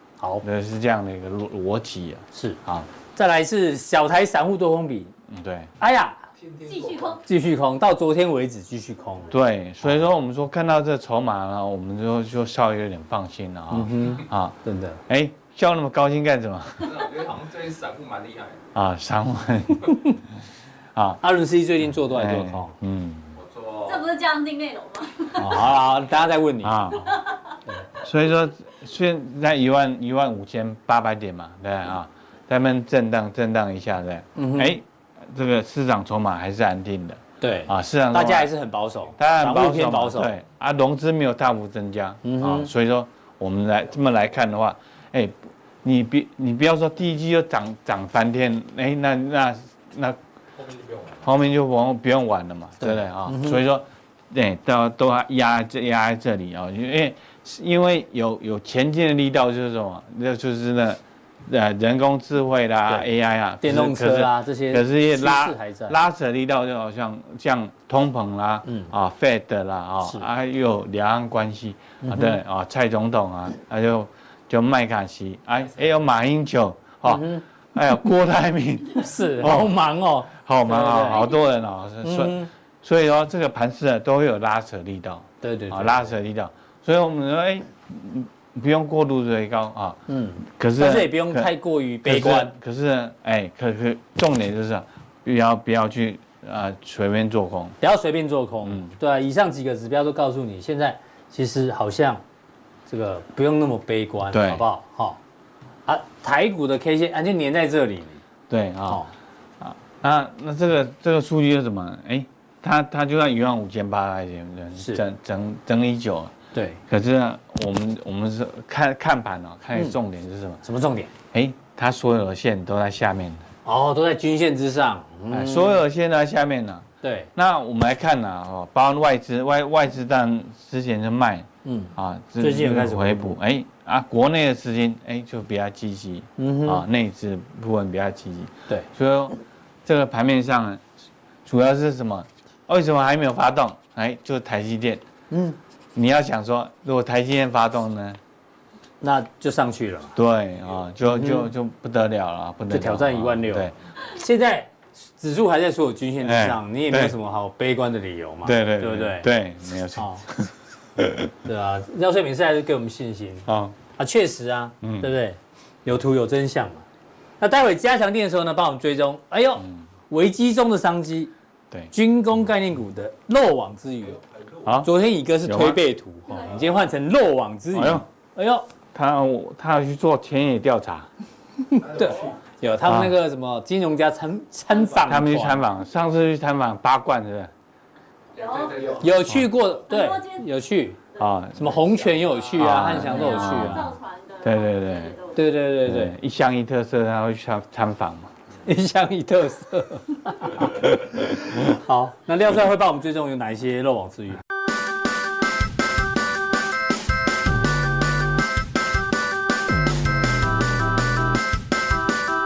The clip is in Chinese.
好，对，是这样的一个逻逻辑是。啊。啊，再来是小台散户多空比，嗯，对哎呀，天天继续过空吧，继续空，到昨天为止继续空。对，所以说我们说看到这筹码呢，我们就就稍微有点放心了啊嗯哼，啊，真的。哎，笑那么高兴干什么？真的我觉得好像最近散户蛮厉害的，啊，三万啊，阿伦斯基最近做多还是做哎空？嗯我做这不是嘉定内容吗？哦好了，好了，大家再问你。哎啊，所以说现在一万一万五千八百点嘛，对啊，在那边震荡震荡一下，对，嗯嗯哼哎，这个市场筹码还是安定的对，啊，市场筹码大家还是很保守，当然散户保守偏嘛，保守。对啊，融资没有大幅增加、嗯哼啊，所以说我们来这么来看的话，哎，你别你不要说第一季就涨涨翻天，哎，那那那后面就不用了。后面就不用不用玩了嘛，对不对啊？嗯所以说，对，都都压在这压在这里啊、因为因为有有前进的力道就是什么，那就是那呃人工智慧啦、对 AI 啊、电动车啦。啊这些，可是也拉趋势还在。拉扯力道就好像像通膨啦，嗯啊 Fed 啦啊是嗯啊又有两岸关系啊对啊蔡总统啊，啊就就麦卡锡，哎还有马英九啊，嗯还有郭台 铭，是，哦好忙哦。好忙对对啊，对好多人啊，所以嗯，所以说这个盘势啊都会有拉扯力道对对啊对，拉扯力道，所以我们说哎不用过度追高啊，嗯，可是但是也不用可太过于悲观。可是呢，哎，可可重点就是啊不要不要去啊随便做空。不要随便做空嗯。对啊，以上几个指标都告诉你，现在其实好像这个不用那么悲观，对好不好？好、啊，台股的 K 线啊就粘在这里，对啊、好、那那这个这个数据是什么？哎，它它就在一万五千八百点，是整整整理久了。对，可是呢，我们我们是看看盘哦，看嗯重点是什么？什么重点？哎、它所有的线都在下面的，哦，都在均线之上，嗯，哎所有的线都在下面呢、对，那我们来看呢、哦，包括外资外外资当然之前就卖嗯啊，这最近有这个开始回回补补，哎啊，国内的资金哎就比较积极，嗯哼，啊，内资部分比较积极，对，所以说这个盘面上呢主要是什么？为什么还没有发动？哎，就是台积电。嗯，你要想说，如果台积电发动呢？那就上去了。对啊，就就就不得了了，不得嗯了就挑战啊16,000对现在指数还在所有均线之上，哎你也没有对什么好悲观的理由嘛，对对对不对？，对，没有错好、 对啊，廖睡敏是还是给我们信心。啊。啊，确实啊，嗯对不对？有图有真相嘛。那待会加强定的时候呢，帮我们追踪。哎呦，嗯危机中的商机，对军工概念股的漏网之鱼。好，昨天乙哥是啊有吗啊推背图，哦，你今天换成漏网之鱼。哎呦，哎呦，他他要去做田野调查，对，有他们那个什么金融家参参访团，他们去参啊访，上次去参访八冠是有对对对，有去过，对多间，有去，不是？啊，什么红泉也有去啊，啊汉翔都有去啊。造船的，对对对都有，对对对对，一乡一特色，他会去参参访嘛？一乡一特 色。好，那廖帅会帮我们追踪有哪一些漏网之鱼？